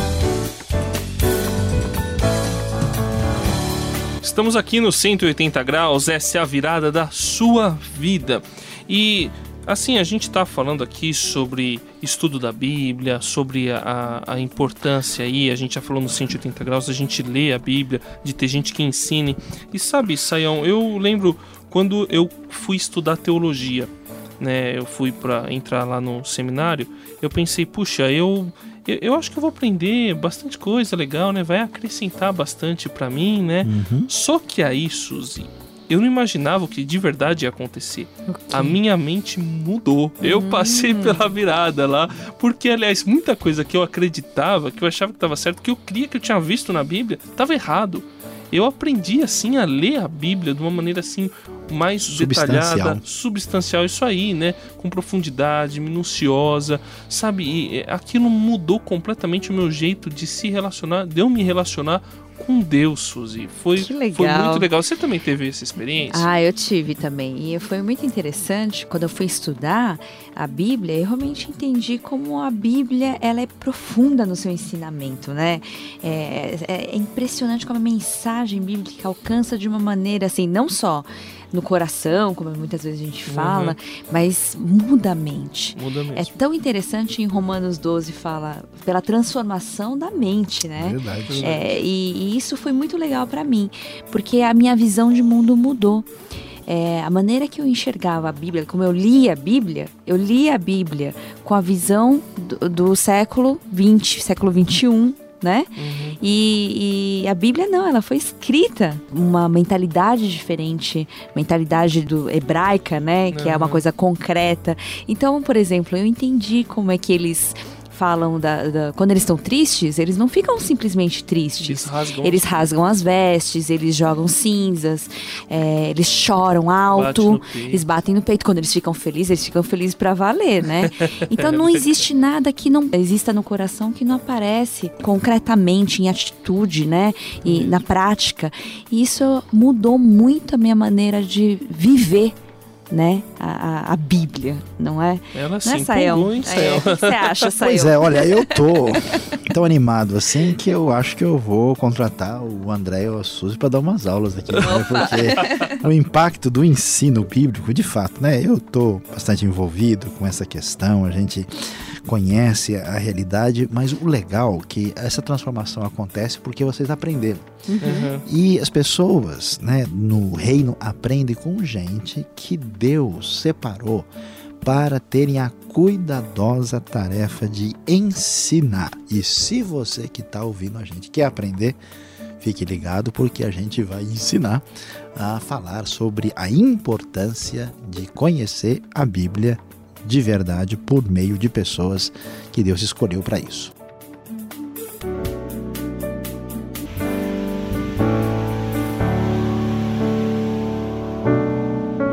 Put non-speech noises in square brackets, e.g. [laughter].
Estamos aqui no 180 graus, essa é a virada da sua vida. E assim, a gente está falando aqui sobre estudo da Bíblia, sobre a, a, importância aí, a gente já falou no 180 graus, a gente lê a Bíblia, de ter gente que ensine. E sabe, Saião, eu lembro quando eu fui estudar teologia, né? Eu fui para entrar lá no seminário, eu pensei, puxa, eu eu, eu, acho que eu vou aprender bastante coisa legal, né? Vai acrescentar bastante para mim, né? Uhum. Só que aí, Suzy, eu não imaginava o que de verdade ia acontecer. A minha mente mudou. Eu hum. passei pela virada lá, porque aliás, muita coisa que eu acreditava, que eu achava que estava certo, que eu cria que eu tinha visto na Bíblia, estava errado eu aprendi assim a ler a Bíblia de uma maneira assim mais substancial. detalhada, substancial, isso aí, né? Com profundidade, minuciosa, sabe? E aquilo mudou completamente o meu jeito de se relacionar, de eu me relacionar com Deus, Suzy. Foi, foi muito legal. Você também teve essa experiência? Ah, eu tive também. E foi muito interessante. Quando eu fui estudar a Bíblia, eu realmente entendi como a Bíblia ela é profunda no seu ensinamento, né? É, é, é impressionante como a mensagem bíblica alcança de uma maneira assim, não só no coração, como muitas vezes a gente fala, uhum. mas muda a mente. Muda É tão interessante em Romanos 12 fala pela transformação da mente, né? Verdade. É, e, e isso foi muito legal para mim, porque a minha visão de mundo mudou. É, a maneira que eu enxergava a Bíblia, como eu lia a Bíblia, eu lia a Bíblia com a visão do, do século 20, século 21, né? Uhum. E, e, a Bíblia não, ela foi escrita uma mentalidade diferente, mentalidade do hebraica, né? Que uhum. é uma coisa concreta. Então, por exemplo, eu entendi como é que eles falam da, da, quando eles estão tristes, eles não ficam simplesmente tristes. Eles rasgam, eles rasgam as vestes, eles jogam cinzas, é, eles choram alto, Bate eles batem no peito. Quando eles ficam felizes, eles ficam felizes para valer, né? [laughs] Então não existe nada que não exista no coração que não aparece concretamente em atitude, né? E na prática. E isso mudou muito a minha maneira de viver né, a, a, Bíblia, não é? Ela não é, empolgou, hein, É, o que você acha, Sael? Pois é, olha, eu tô tão animado assim que eu acho que eu vou contratar o André ou a Suzy para dar umas aulas aqui, né? Porque o impacto do ensino bíblico, de fato, né? Eu tô bastante envolvido com essa questão, a gente conhece a realidade, mas o legal é que essa transformação acontece porque vocês aprenderam. Uhum. E as pessoas né, no reino aprendem com gente que Deus separou para terem a cuidadosa tarefa de ensinar. E se você que está ouvindo a gente quer aprender, fique ligado porque a gente vai ensinar a falar sobre a importância de conhecer a Bíblia de verdade por meio de pessoas que Deus escolheu para isso.